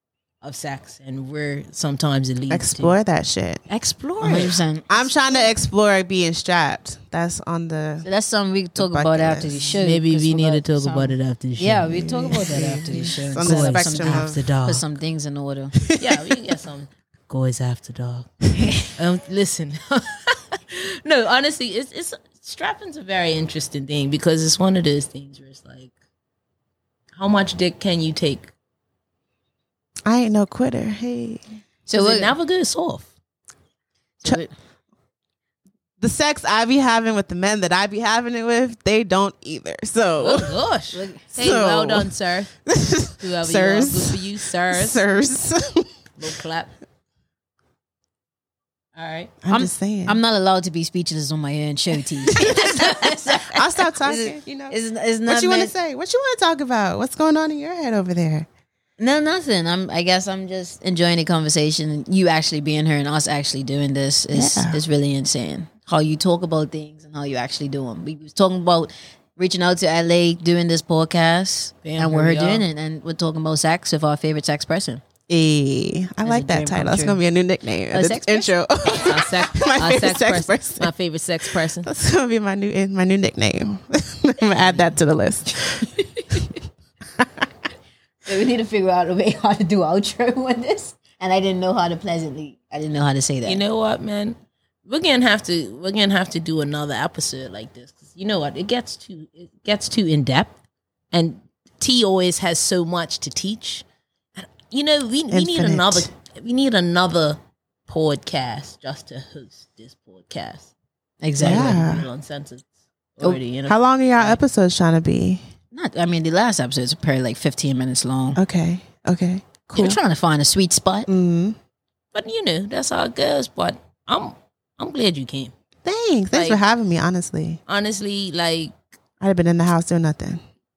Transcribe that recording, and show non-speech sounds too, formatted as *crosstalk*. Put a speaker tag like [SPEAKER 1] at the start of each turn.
[SPEAKER 1] of sex and where sometimes it leads
[SPEAKER 2] explore that shit.
[SPEAKER 1] to. Explore. it.
[SPEAKER 3] 100%.
[SPEAKER 2] I'm trying to explore being strapped. That's on the
[SPEAKER 3] So that's something we can talk
[SPEAKER 2] bucket
[SPEAKER 3] about after the
[SPEAKER 2] list.
[SPEAKER 3] show.
[SPEAKER 1] Maybe
[SPEAKER 3] 'cause
[SPEAKER 1] we need to
[SPEAKER 3] got
[SPEAKER 1] talk
[SPEAKER 3] some-
[SPEAKER 1] about it after the show.
[SPEAKER 3] Yeah, we talk about that after the show.
[SPEAKER 2] on
[SPEAKER 3] and
[SPEAKER 2] the
[SPEAKER 3] set up
[SPEAKER 2] spectrum
[SPEAKER 3] some,
[SPEAKER 2] of-
[SPEAKER 1] after dark.
[SPEAKER 3] put some things in
[SPEAKER 1] *laughs*
[SPEAKER 3] order.
[SPEAKER 1] yeah, we can get *laughs* some goys after *laughs* dark. um, listen, *laughs* no, honestly, it's it's strapping's a very interesting thing because it's one of those things where it's like, how much dick can you take?
[SPEAKER 2] I ain't no quitter. Hey,
[SPEAKER 3] So
[SPEAKER 1] it
[SPEAKER 3] what,
[SPEAKER 1] never goes off.
[SPEAKER 3] so what-
[SPEAKER 2] the sex I be having with the men that I be having it with, they don't either. So, *laughs*
[SPEAKER 1] Oh gosh! Hey,
[SPEAKER 2] So-
[SPEAKER 1] well done, sir. Whoever
[SPEAKER 2] Sirs.
[SPEAKER 1] you are, good for you, sirs.
[SPEAKER 3] *laughs*
[SPEAKER 2] sirs,
[SPEAKER 1] Little
[SPEAKER 2] *laughs*
[SPEAKER 1] clap. All right.
[SPEAKER 2] I'm,
[SPEAKER 3] I'm-
[SPEAKER 2] just saying. *laughs*
[SPEAKER 3] I'm not allowed to be speechless on my own show,
[SPEAKER 1] *laughs*
[SPEAKER 3] T. *laughs*
[SPEAKER 2] i will stop talking. You know,
[SPEAKER 3] It's, it's not
[SPEAKER 2] what you want to
[SPEAKER 3] meant-
[SPEAKER 2] say? What you want to talk about? What's going on in your head over there?
[SPEAKER 3] No, nothing. I'm. I guess I'm just enjoying the conversation. You actually being here and us actually doing this is
[SPEAKER 2] Yeah.
[SPEAKER 3] is really insane. How you talk about things and how you actually do them. We was talking about reaching out to LA, doing this podcast,
[SPEAKER 1] Bam,
[SPEAKER 3] and we're
[SPEAKER 1] here we
[SPEAKER 3] here doing
[SPEAKER 1] are.
[SPEAKER 3] it, and we're talking about sex with our favorite sex person.
[SPEAKER 2] Hey, I
[SPEAKER 3] a
[SPEAKER 2] like
[SPEAKER 3] dream come
[SPEAKER 2] that title. That's
[SPEAKER 3] true.
[SPEAKER 2] gonna be a new nickname.
[SPEAKER 3] A
[SPEAKER 2] The
[SPEAKER 3] sex
[SPEAKER 2] intro. *laughs*
[SPEAKER 1] Our sex,
[SPEAKER 2] My
[SPEAKER 1] our
[SPEAKER 2] favorite
[SPEAKER 1] sex,
[SPEAKER 2] sex
[SPEAKER 1] person.
[SPEAKER 2] person.
[SPEAKER 1] My favorite sex person.
[SPEAKER 2] That's gonna be my new my new nickname. *laughs* I'm gonna add that to the list.
[SPEAKER 3] we need to figure out a way *laughs* how to do outro *laughs* with this, and I didn't know how to pleasantly. I didn't know how to say that.
[SPEAKER 1] You know what, man? We're gonna have to we're gonna have to do another episode like this 'cause you know what? It gets too it gets too in depth, and T always has so much to teach. And, You know, we, we need
[SPEAKER 2] Infinite.
[SPEAKER 1] another we need another podcast just to host this podcast.
[SPEAKER 3] exactly.
[SPEAKER 2] Yeah. Oh,
[SPEAKER 1] Real Uncensored already. You know?
[SPEAKER 2] How long are y'all episodes trying to be?
[SPEAKER 3] Not, I mean, the last episode's probably like 15 minutes long.
[SPEAKER 2] Okay. Okay. Cool.
[SPEAKER 3] We're trying to find a sweet spot.
[SPEAKER 2] Mm.
[SPEAKER 1] But you know, that's how it goes. But I'm I'm glad you came.
[SPEAKER 2] Thanks. Thanks for
[SPEAKER 1] Like-
[SPEAKER 2] having me, honestly.
[SPEAKER 1] Honestly, like
[SPEAKER 2] I'd have been in the house doing nothing.